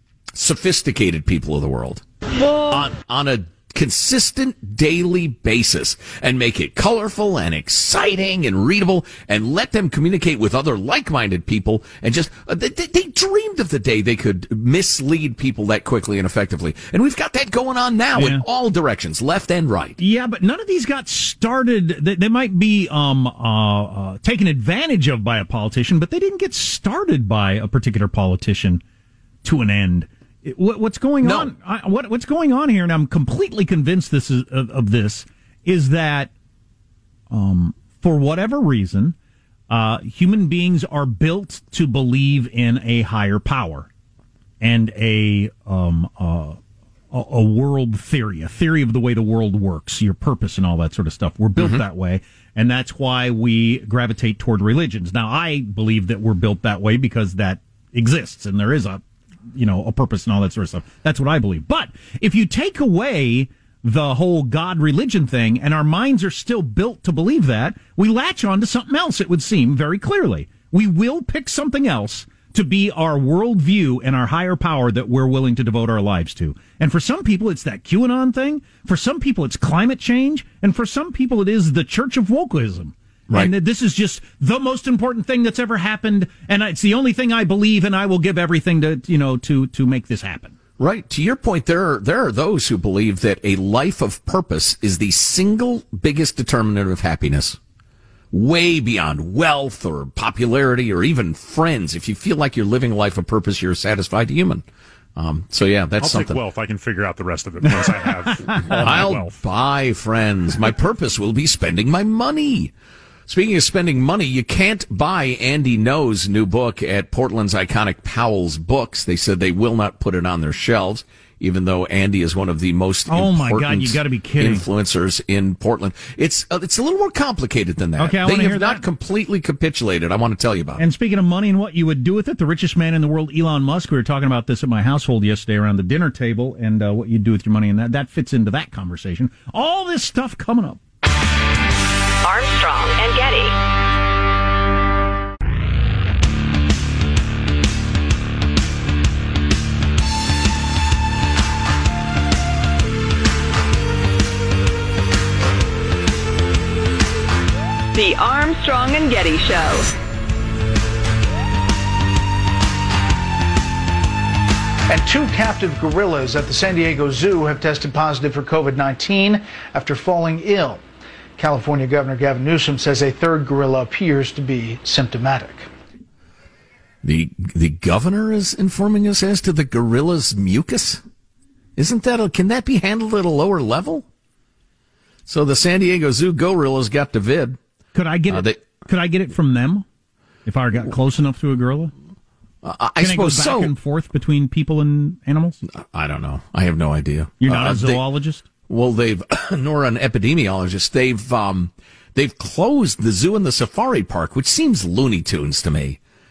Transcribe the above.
sophisticated people of the world on, on a consistent daily basis and make it colorful and exciting and readable and let them communicate with other like-minded people and just uh, they, they, dreamed of the day they could mislead people that quickly and effectively. And we've got that going on now yeah. in all directions left and right. Yeah but none of these got started. They, they might be um, uh, uh, taken advantage of by a politician but they didn't get started by a particular politician to an end what's going no. on? what, what's going on here? And I'm completely convinced this is of, of this is that, um, for whatever reason, uh, human beings are built to believe in a higher power and a um, uh, a world theory, a theory of the way the world works, your purpose, and all that sort of stuff. We're built mm-hmm. that way, and that's why we gravitate toward religions. Now, I believe that we're built that way because that exists, and there is a you know, a purpose and all that sort of stuff. That's what I believe. But if you take away the whole God religion thing and our minds are still built to believe that, we latch on to something else, it would seem very clearly. We will pick something else to be our worldview and our higher power that we're willing to devote our lives to. And for some people, it's that QAnon thing. For some people, it's climate change. And for some people, it is the church of wokeism. Right. And this is just the most important thing that's ever happened, and it's the only thing I believe, and I will give everything to you know to to make this happen. Right. To your point, there are, there are those who believe that a life of purpose is the single biggest determinant of happiness. Way beyond wealth or popularity or even friends. If you feel like you're living a life of purpose, you're a satisfied human. Um, so yeah, that's I'll something. Take wealth. I can figure out the rest of it once I have. I'll wealth. buy friends. My purpose will be spending my money. Speaking of spending money, you can't buy Andy Ngo's new book at Portland's iconic Powell's Books. They said they will not put it on their shelves. even though Andy is one of the most Oh my God, you gotta be kidding. influencers in Portland. It's uh, it's a little more complicated than that. Okay, I they have hear not that. completely capitulated. I want to tell you about. it. And speaking of money and what you would do with it, the richest man in the world, Elon Musk, we were talking about this at my household yesterday around the dinner table and uh, what you do with your money, and that, that fits into that conversation. All this stuff coming up. Armstrong and Getty. The Armstrong and Getty Show. And two captive gorillas at the San Diego Zoo have tested positive for COVID 19 after falling ill. California Governor Gavin Newsom says a third gorilla appears to be symptomatic. The the governor is informing us as to the gorilla's mucus. Isn't that a, can that be handled at a lower level? So the San Diego Zoo gorillas got the vid. Could I get Uh, it? they- could I get it from them if I got close enough to a gorilla? Uh, I Can it go suppose back so. and forth between people and animals? I don't know. I have no idea. You're not Uh, a they- zoologist. Well, they've nor an epidemiologist. They've um, they've closed the zoo and the safari park, which seems Looney Tunes to me.